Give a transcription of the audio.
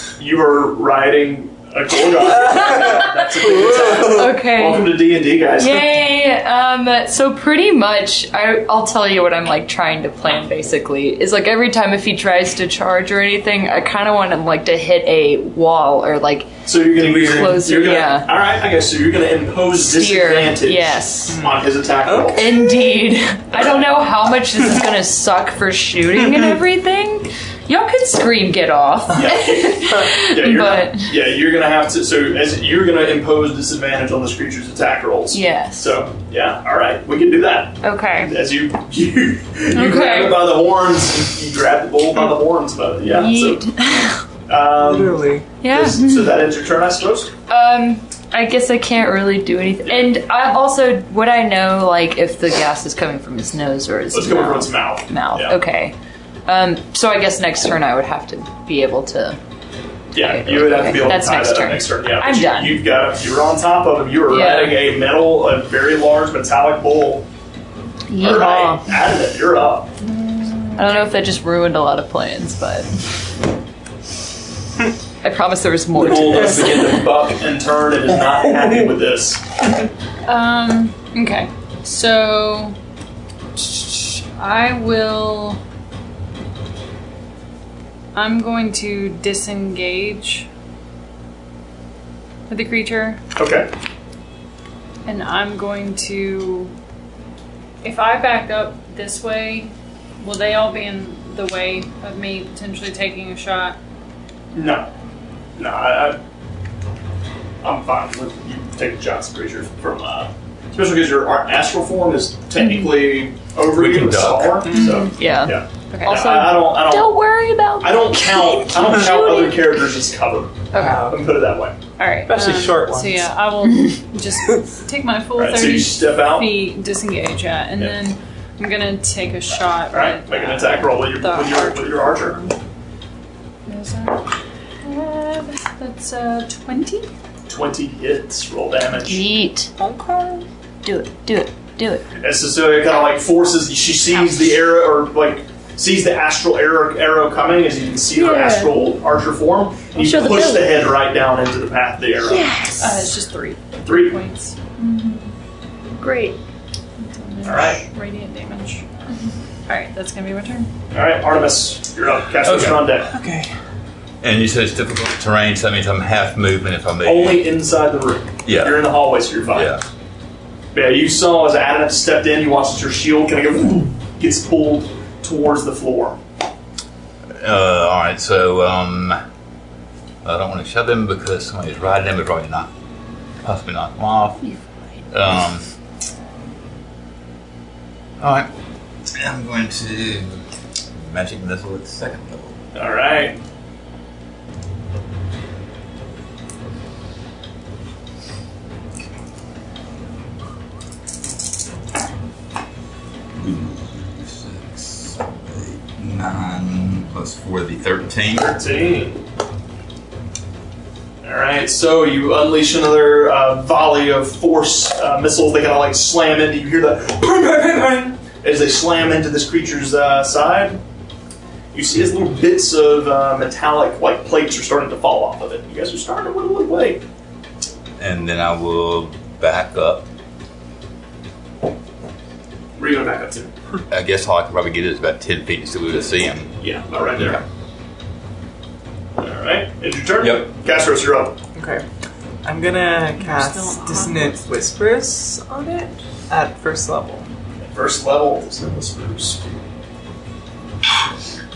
you are riding a gorgon. That's a big attack. Okay. Welcome to D and D, guys. Yay! Um, so pretty much, I, I'll tell you what I'm like trying to plan. Basically, is like every time if he tries to charge or anything, I kind of want him like to hit a wall or like So you're going to be Closer, you're gonna, yeah. All right. I guess so. You're going to impose steer. disadvantage. Yes. On his attack roll. Indeed. I don't know how much this is gonna suck for shooting and everything. Y'all could scream get off. Yeah, you're gonna, But- yeah, you're gonna have to. So as you're gonna impose disadvantage on this creature's attack rolls. Yes. So yeah, all right, we can do that. Okay. As you you, you grab it by the horns, you grab the bull by the horns, but yeah. Yeet. So um, Literally. Yeah. is- so that ends your turn, I suppose. Um I guess I can't really do anything. And I also would I know like if the gas is coming from his nose or his Let's go mouth? over its mouth. mouth. Yeah. Okay. Um so I guess next turn I would have to be able to Yeah, you would have to be able That's to tie next that up turn. next turn. Yeah, I'm but you, done. You've got you're on top of him. You're Yeah. riding a metal, a very large metallic bull. All right, Yeehaw. Adamant, you're up. I don't know if that just ruined a lot of plans, but I promise there was more to bull this. does begin to buck and turn and is not happy with this. Um. Okay. So I will. I'm going to disengage with the creature, Okay. and I'm going to. If I back up this way, will they all be in the way of me potentially taking a shot? No. No, I, I, I'm fine with you taking shots, creature, from, uh, especially because your our astral form is technically over We you can with duck. Star, so. Yeah. Yeah. Okay. No, I, I don't, I don't, Mm-hmm. Don't worry about I don't count, I don't count other characters as cover. Wow. Let me put it that way. all right. Especially short ones. um, So yeah, I will just take my full Alright, so thirty you step out. feet, disengage yeah, and Yeah. then I'm gonna take a shot. Alright, make an attack roll with your, The with your, with your archer. Is that- uh, That's uh, 20. 20 hits, roll damage. Yeet. Okay. Do it. Do it. Do it. And Cecilia kind of like forces. She sees the arrow, or like sees the astral arrow, arrow coming, as you can see her Yeah. astral archer form. And you show the push the, belly. head right down into the path of the arrow. Uh, it's just three Three. All points. Great. right. Radiant damage. Alright, Mm-hmm. that's gonna be my turn. All right, Artemis, you're up. Cast Okay. okay. on deck. Okay. And you said it's difficult terrain, so that means I'm half movement if I'm moving. Only inside the room. Yeah. You're in the hallway, so you're fine. Yeah. Yeah, you saw as Adam stepped in, you watched as her shield kind of go, gets pulled towards the floor. Uh, all right, so um, I don't want to shove him because somebody's riding him, but probably not, possibly knock him off. Um, all right, I'm going to magic missile at second level. All right. Six, seven, eight, nine plus four, the thirteen. 13. All right, so you unleash another uh, volley of force uh, missiles. They kind of like slam into. You hear the ping, ping, ping, ping, as they slam into this creature's uh, side. You see as little bits of uh, metallic like plates are starting to fall off of it. You guys are starting to whittle away. And then I will back up. Where are you going back up to? I guess all I can probably get is about 10 feet so we would see him. Yeah, about right there. All right, it's your turn. Yep. Castros, you're up. Okay. I'm gonna still cast on. Dissonant Whispers on it at first level. First level. It's not whispers.